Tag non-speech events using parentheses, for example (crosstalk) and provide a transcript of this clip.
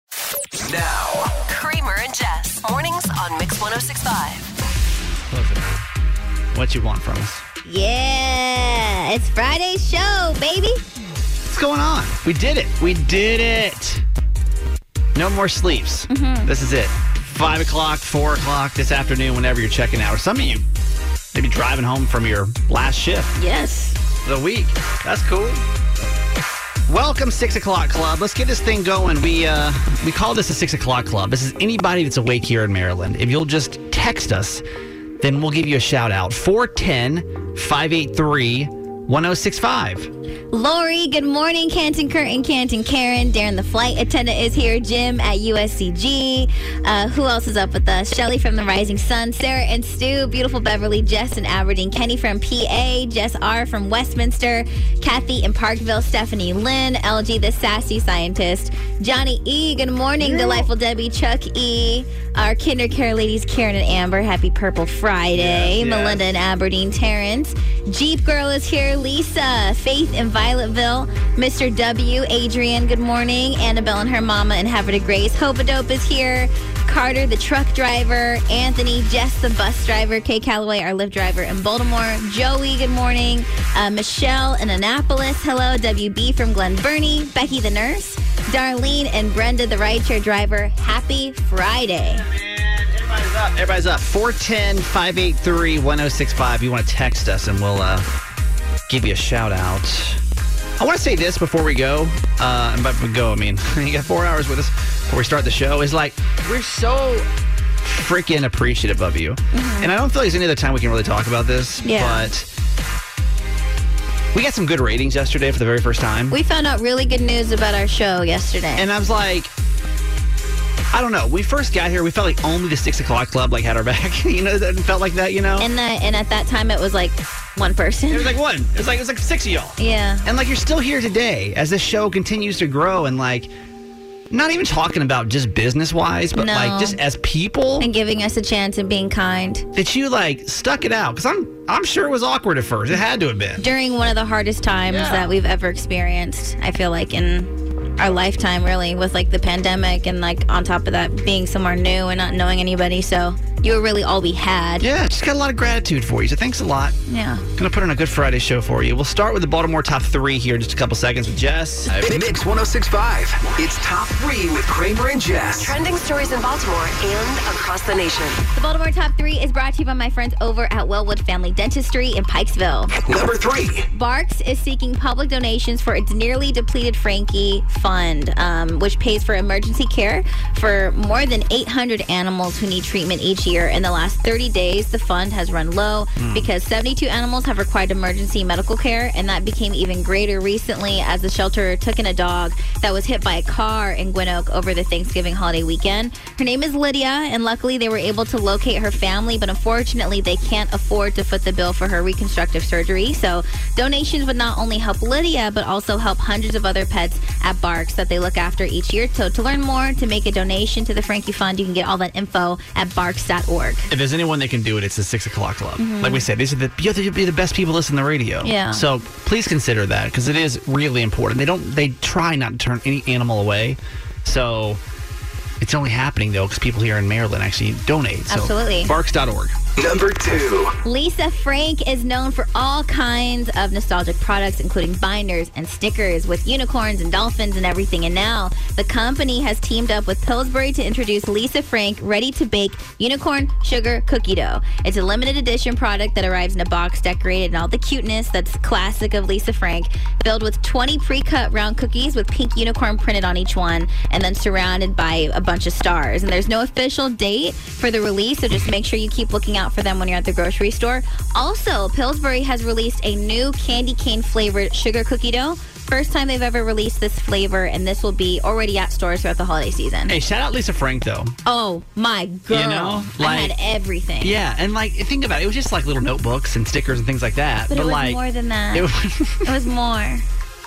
Now, Kramer and Jess. Mornings on Mix 1065. Close it out. What you want from us? Yeah, it's Friday's show, baby. What's going on? We did it. We did it. No more sleeps. Mm-hmm. This is it. Five o'clock, four o'clock this afternoon, whenever you're checking out. Or some of you maybe driving home from your last shift. Yes. the week. That's cool. Welcome, six o'clock club. Let's get this thing going. We uh, we call this a six o'clock club. This is anybody that's awake here in Maryland. If you'll just text us, then we'll give you a shout out. 410 583 1065. Lori, good morning. Canton Curtin, Canton Karen. Darren, the flight attendant, is here. Jim at USCG. Uh, who else is up with us? Shelly from the Rising Sun. Sarah and Stu. Beautiful Beverly. Jess in Aberdeen. Kenny from PA. Jess R from Westminster. Kathy in Parkville. Stephanie Lynn. LG, the sassy scientist. Johnny E. Good morning. Delightful Debbie. Chuck E. Our Kinder Care ladies, Karen and Amber. Happy Purple Friday. Yes, yes. Melinda in Aberdeen. Terrence. Jeep Girl is here. Lisa. Faith in Violetville. Mr. W. Adrian. Good morning. Annabelle and her mama in Havre de Grace. Hope-a-Dope is here. Carter, the truck driver. Anthony, Jess, the bus driver. Kay Calloway, our Lyft driver in Baltimore. Joey, good morning. Uh, Michelle in Annapolis. Hello. WB from Glen Burnie. Becky, the nurse. Darlene and Brenda, the rideshare driver. Happy Friday. Everybody's up. Everybody's up. 410 583 1065. You want to text us and we'll uh, give you a shout out. I want to say this before we go. Uh, but we go, I mean, (laughs) you got four hours with us before we start the show. Is like, we're so freaking appreciative of you. And I don't feel like there's any other time we can really talk about this. Yeah. But we got some good ratings yesterday for the very first time. We found out really good news about our show yesterday. And I was like, I don't know. We first got here, we felt like only the six o'clock club like had our back. (laughs) you know, it felt like that. You know, and, the, and at that time, it was like one person. it was like one. It was like it was like six of y'all. yeah. And like you're still here today as this show continues to grow and like not even talking about just business wise, but No. like just as people And giving us a chance and being kind. that you like stuck it out. Because I'm I'm sure it was awkward at first. It had to have been. During one of the hardest times Yeah. that we've ever experienced, I feel like in our lifetime, really, with like the pandemic and like on top of that, being somewhere new and not knowing anybody. So you were really all we had. Yeah, just got a lot of gratitude for you. So thanks a lot. Yeah. Gonna put on a good Friday show for you. We'll start with the Baltimore top three here in just a couple seconds with Jess. Mix 1065. It's top three with Kramer and Jess. Trending stories in Baltimore and across the nation. The Baltimore Top 3 is brought to you by my friends over at Wellwood Family Dentistry in Pikesville. Number three. BARCS is seeking public donations for its nearly depleted Frankie Fund, um, which pays for emergency care for more than 800 animals who need treatment each year. In the last 30 days, the fund has run low hmm. because 72 animals have required emergency medical care, and that became even greater recently as the shelter took in a dog that was hit by a car in Gwynn Oak over the Thanksgiving holiday weekend. Her name is Lydia, and luckily they were able to locate her family, but unfortunately they can't afford to foot the bill for her reconstructive surgery. So donations would not only help Lydia, but also help hundreds of other pets at BARCS that they look after each year. So to learn more, to make a donation to the Frankie Fund, you can get all that info at barcs.org. If there's anyone that can do it, it's the six o'clock club. Like we said, these are the you have to be the best people listening to the radio. Mm-hmm. Yeah. So please consider that because it is really important. They don't. They try not to turn any animal away. So it's only happening though because people here in Maryland actually donate. So Absolutely. BARCS.org. Number two. Lisa Frank is known for all kinds of nostalgic products, including binders and stickers with unicorns and dolphins and everything. And now the company has teamed up with Pillsbury to introduce Lisa Frank Ready to Bake Unicorn Sugar Cookie Dough. It's a limited edition product that arrives in a box decorated in all the cuteness that's classic of Lisa Frank, filled with 20 pre cut round cookies with pink unicorn printed on each one, and then surrounded by a bunch of stars. And there's no official date for the release, so just make sure you keep looking out for them when you're at the grocery store. Also, Pillsbury has released a new candy cane flavored sugar cookie dough. First time they've ever released this flavor, and this will be already at stores throughout the holiday season. Hey, shout out Lisa Frank though. Oh my girl! You know, I had everything. Yeah, and like think about it, it was just like little notebooks and stickers and things like that. but it was like more than that. it It was, was, more.